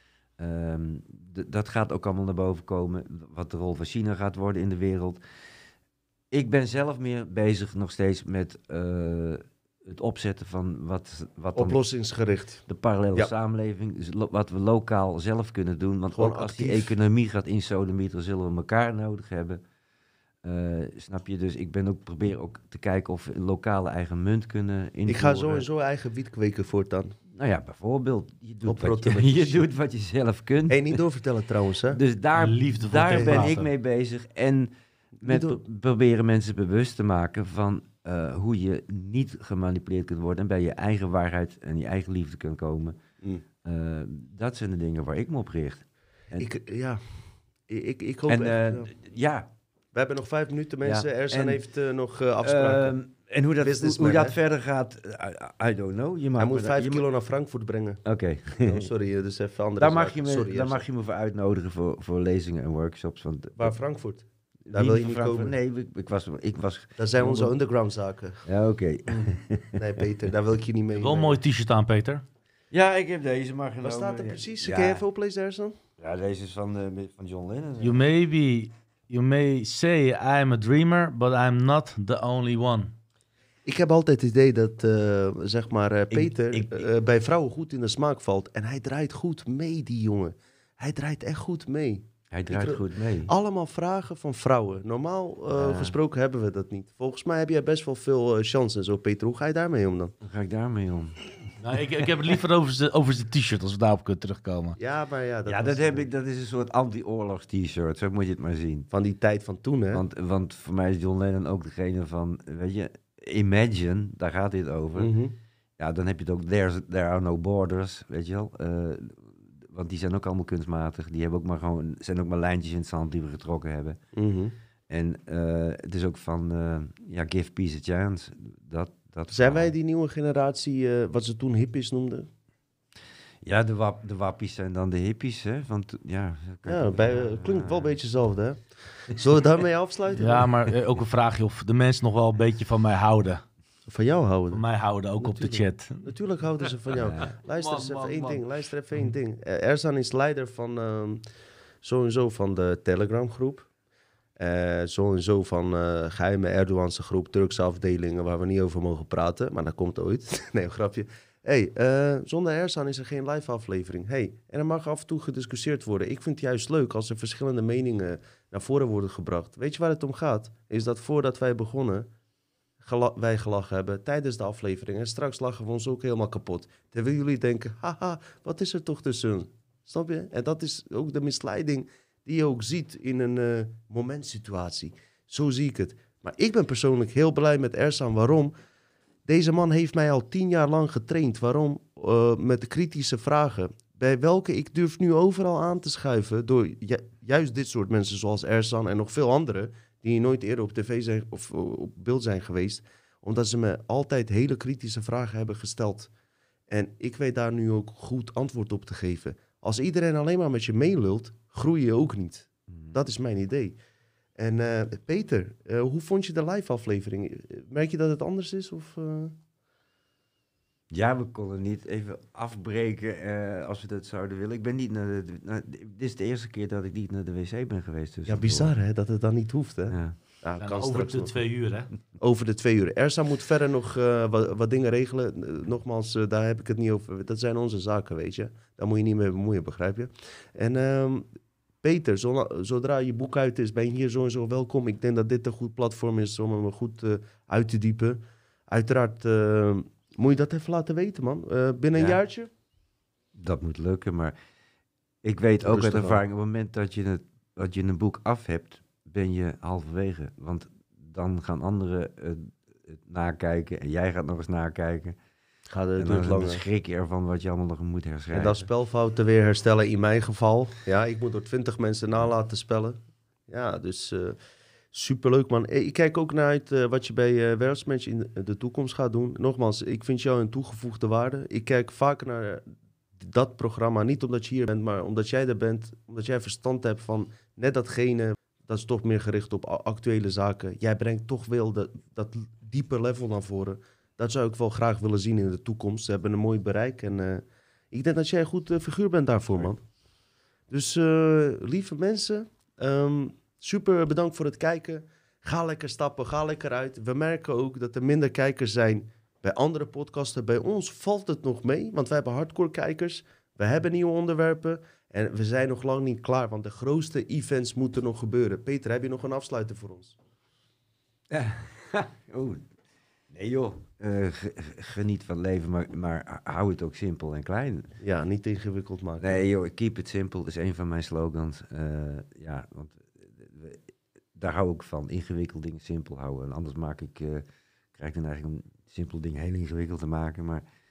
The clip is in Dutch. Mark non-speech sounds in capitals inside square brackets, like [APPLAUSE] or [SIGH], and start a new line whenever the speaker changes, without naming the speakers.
Ehm, dat gaat ook allemaal naar boven komen. Wat de rol van China gaat worden in de wereld. Ik ben zelf meer bezig nog steeds met eh, het opzetten van wat, wat
Oplossingsgericht.
de parallele
Ja.
samenleving, dus wat we lokaal zelf kunnen doen. Want
Gewoon
ook als die economie gaat insodemieteren, zullen we elkaar nodig hebben. Eh, snap je? Dus ik ben ook probeer ook te kijken of we een lokale eigen munt kunnen invoeren.
Ik ga sowieso eigen wiet kweken voortaan.
Nou ja, bijvoorbeeld, je doet, wat je,
rotte- [LAUGHS]
je doet wat je zelf kunt.
Hé, niet doorvertellen trouwens, hè?
Dus daar, daar ben ik mee bezig. En met proberen mensen bewust te maken van eh, hoe je niet gemanipuleerd kunt worden. En bij je eigen waarheid en je eigen liefde kunt komen.
Mm.
Eh, dat zijn de dingen waar ik me op richt. En,
Ik, ja, ik, ik, hoop
en
echt,
eh,
ja.
ja,
We hebben nog vijf minuten, mensen.
Ja,
Ersan
en-
heeft eh, nog eh, afspraken.
En hoe dat, hoe,
Businessman,
hoe dat
hè?
verder gaat, I, I don't know. Je mag
Hij moet
daar-
vijf
je
kilo naar Frankfurt brengen.
Oké.
Oh, sorry, eh, dus even andere
daar mag je me,
Sorry,
daar mag je me voor uitnodigen voor, voor lezingen en workshops. Want,
Waar Frankfurt? Daar wil je niet komen.
Nee, ik, ik was, ik was...
Dat zijn onze
Onder-
underground zaken.
Ja, oké.
Nee, Peter, daar wil ik je niet mee.
Wel een mooi t-shirt aan, Peter.
Ja, ik heb deze maar genomen.
Wat staat er precies?
Ja.
Kun je even oplezen, Ersan?
Ja, deze is van, eh, van John Lennon.
You may be, you may say I'm a dreamer, but I'm not the only one.
Ik heb altijd het idee dat, eh, zeg maar, eh, Peter
ik-
eh, bij vrouwen goed in de smaak valt. En hij draait goed mee, die jongen. Hij draait echt goed mee.
Hij draait
Ik-
goed mee.
Allemaal vragen van vrouwen. Normaal eh, gesproken hebben we dat niet. Volgens mij heb jij best wel veel chance en zo, Peter. Hoe ga je daarmee om dan?
Hoe ga ik daarmee om?
Nou, ik, ik heb het liever over zijn over t-shirt, als we daarop kunnen terugkomen.
Ja, maar ja, dat,
ja, dat, heb ik, dat is een soort anti-oorlogs t-shirt. Zo moet je het maar zien.
Van die tijd van toen, hè?
Want, want voor mij is John Lennon ook degene van, weet je, Imagine, daar gaat dit over.
Mhm.
Ja, dan heb je het ook There's, There Are No Borders, weet je wel. Eh, want die zijn ook allemaal kunstmatig. Die hebben ook maar gewoon, zijn ook maar lijntjes in het zand die we getrokken hebben.
Mhm.
En eh, het is ook van, eh, ja, give peace a chance. Dat, dat
Zijn wij die nieuwe generatie, wat ze toen hippies noemden?
Ja, de, wap, de wappies zijn dan de hippies, hè? Want ja,
Ja, bij, eh, klinkt wel een beetje hetzelfde, hè? Zullen we daarmee afsluiten?
Ja, maar eh, ook een vraagje of de mensen nog wel een beetje van mij houden.
Van jou houden.
Van mij houden, ook op de chat.
Natuurlijk houden ze van jou.
Ja.
Luister
Man,
eens even
man,
één
man.
ding. Luister even één ding. Eh, Erzan is leider van ehm zo en zo van de Telegram groep. Eh, zo en zo van eh, geheime Erdoganse groep, Turkse afdelingen waar we niet over mogen praten. Maar dat komt ooit. [LAUGHS] nee, een grapje. Hey, eh, zonder Erzan is er geen live aflevering. hey, en er mag af en toe gediscussieerd worden. Ik vind het juist leuk als er verschillende meningen naar voren worden gebracht. Weet je waar het om gaat? Is dat voordat wij begonnen, wij gelachen hebben tijdens de aflevering. En straks lachen we ons ook helemaal kapot. Terwijl jullie denken, haha, wat is er toch tussen? Snap je? En dat is ook de misleiding die je ook ziet in een eh, momentsituatie. Zo zie ik het. Maar ik ben persoonlijk heel blij met Ersan. Waarom? Deze man heeft mij al tien jaar lang getraind. Waarom? Eh, met kritische vragen. Bij welke ik durf nu overal aan te schuiven door ju- juist dit soort mensen zoals Ersan en nog veel anderen die nooit eerder op tv zijn of eh, op beeld zijn geweest, omdat ze me altijd hele kritische vragen hebben gesteld. En ik weet daar nu ook goed antwoord op te geven. Als iedereen alleen maar met je meelult, groei je ook niet. Dat is mijn idee. En eh, Peter, eh, hoe vond je de live aflevering? Merk je dat het anders is? Of, eh?
Ja, we konden niet even afbreken eh, als we dat zouden willen. Ik ben niet naar de... Naar, dit is de eerste keer dat ik niet naar de wc ben geweest. Dus
Ja, bizar hè, dat het dan niet hoeft hè?
Ja.
Kan
over de
nog.
twee uur, hè?
Over de twee uur. Ersa moet verder nog eh, wat, wat dingen regelen. Eh, nogmaals, eh, daar heb ik het niet over. Dat zijn onze zaken, weet je. Daar moet je niet mee bemoeien, begrijp je? En ehm, Peter, zo- zodra je boek uit is, ben je hier zo en zo welkom. Ik denk dat dit een goed platform is om hem goed eh, uit te diepen. Uiteraard eh, moet je dat even laten weten, man. Eh, binnen een
Ja.
jaartje?
Dat moet lukken, maar ik weet ook uit ervaring... op het moment dat je, het, dat je een boek af hebt, ben je halverwege. Want dan gaan anderen het nakijken en jij gaat nog eens nakijken.
Gaat
en
het
dan
duurt langer.
schrik je ervan wat je allemaal nog moet
En
herschrijven.
dat spelfouten weer herstellen in mijn geval. Ja, ik moet door twintig mensen na laten spellen. Ja, dus eh, superleuk man. Eh, Ik kijk ook naar uit eh, wat je bij Wereldsmatch in de- toekomst gaat doen. Nogmaals, ik vind jou een toegevoegde waarde. Ik kijk vaker naar dat programma. Niet omdat je hier bent, maar omdat jij er bent. Omdat jij verstand hebt van net datgene. Dat is toch meer gericht op actuele zaken. Jij brengt toch wel dat, dat diepe level naar voren. Dat zou ik wel graag willen zien in de toekomst. Ze hebben een mooi bereik en... eh, ik denk dat jij een goed eh, figuur bent daarvoor, man. Dus eh, lieve mensen, ehm, super bedankt voor het kijken. Ga lekker stappen, ga lekker uit. We merken ook dat er minder kijkers zijn Bij andere podcasten, bij ons valt het nog mee, want wij hebben hardcore kijkers. We hebben nieuwe onderwerpen en we zijn nog lang niet klaar, want de grootste events moeten nog gebeuren. Peter, heb je nog een afsluiter voor ons? [LAUGHS]
Nee joh, Eh, ge- ge- geniet van het leven, maar, maar hou het ook simpel en klein.
Ja, niet ingewikkeld maken.
Nee joh, keep it simple is een van mijn slogans. Eh, ja, want eh, we- daar hou ik van. Ingewikkeld dingen simpel houden. En anders maak ik, eh, krijg ik dan eigenlijk om simpel dingen heel ingewikkeld te maken. Maar